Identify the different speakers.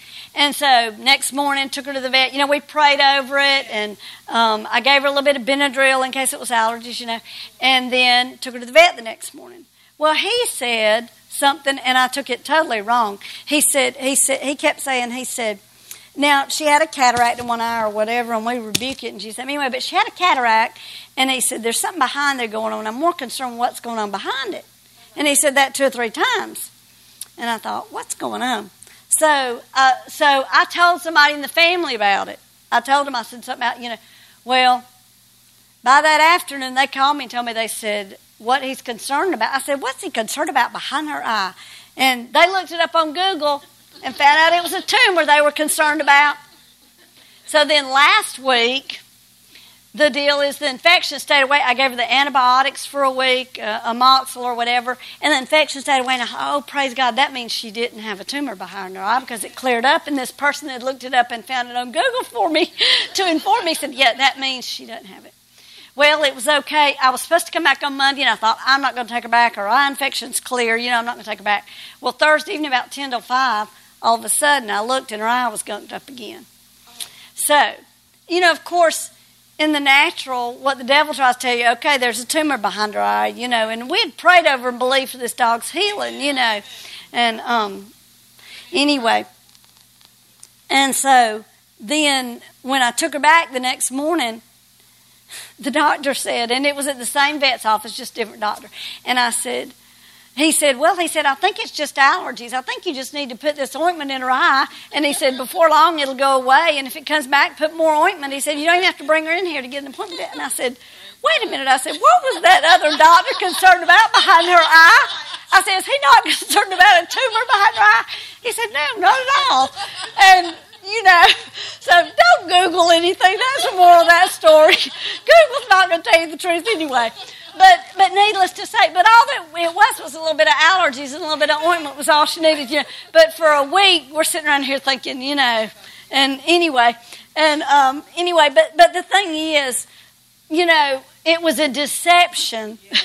Speaker 1: And so next morning, took her to the vet. You know, we prayed over it, and um, I gave her a little bit of Benadryl in case it was allergies, you know, and then took her to the vet the next morning. Well, he said something, and I took it totally wrong. He said, he said, he kept saying, he said, now she had a cataract in one eye or whatever, and we rebuked it, and she said, anyway, but she had a cataract, and he said, There's something behind there going on. I'm more concerned what's going on behind it. And he said that two or three times. And I thought, What's going on? So, uh, so I told somebody in the family about it. I told them, I said something about, you know, well, by that afternoon, they called me and told me, they said, what he's concerned about. I said, What's he concerned about behind her eye? And they looked it up on Google and found out it was a tumor they were concerned about. So then last week, the deal is the infection stayed away. I gave her the antibiotics for a week, uh, amoxil or whatever, and the infection stayed away. And I, oh, praise God, that means she didn't have a tumor behind her eye because it cleared up. And this person had looked it up and found it on Google for me to inform me said, yeah, that means she doesn't have it. Well, it was okay. I was supposed to come back on Monday, and I thought, I'm not going to take her back. Her eye infection's clear. You know, I'm not going to take her back. Well, Thursday evening, about 10 till 5, all of a sudden, I looked, and her eye was gunked up again. So, you know, of course, in the natural, what the devil tries to tell you, okay, there's a tumor behind her eye, you know, and we had prayed over and believed for this dog's healing, you know. And um, anyway, and so then when I took her back the next morning, the doctor said, and it was at the same vet's office, just different doctor, and I said, he said, Well, he said, I think it's just allergies. I think you just need to put this ointment in her eye. And he said, Before long, it'll go away. And if it comes back, put more ointment. He said, You don't even have to bring her in here to get an appointment. And I said, Wait a minute. I said, What was that other doctor concerned about behind her eye? I said, Is he not concerned about a tumor behind her eye? He said, No, not at all. And you know, so don't Google anything. That's the moral of that story. Google's not going to tell you the truth anyway. but but needless to say, but all that it was was a little bit of allergies and a little bit of ointment was all she needed. You know, but for a week we're sitting around here thinking, you know, and anyway, and um, anyway, but but the thing is, you know, it was a deception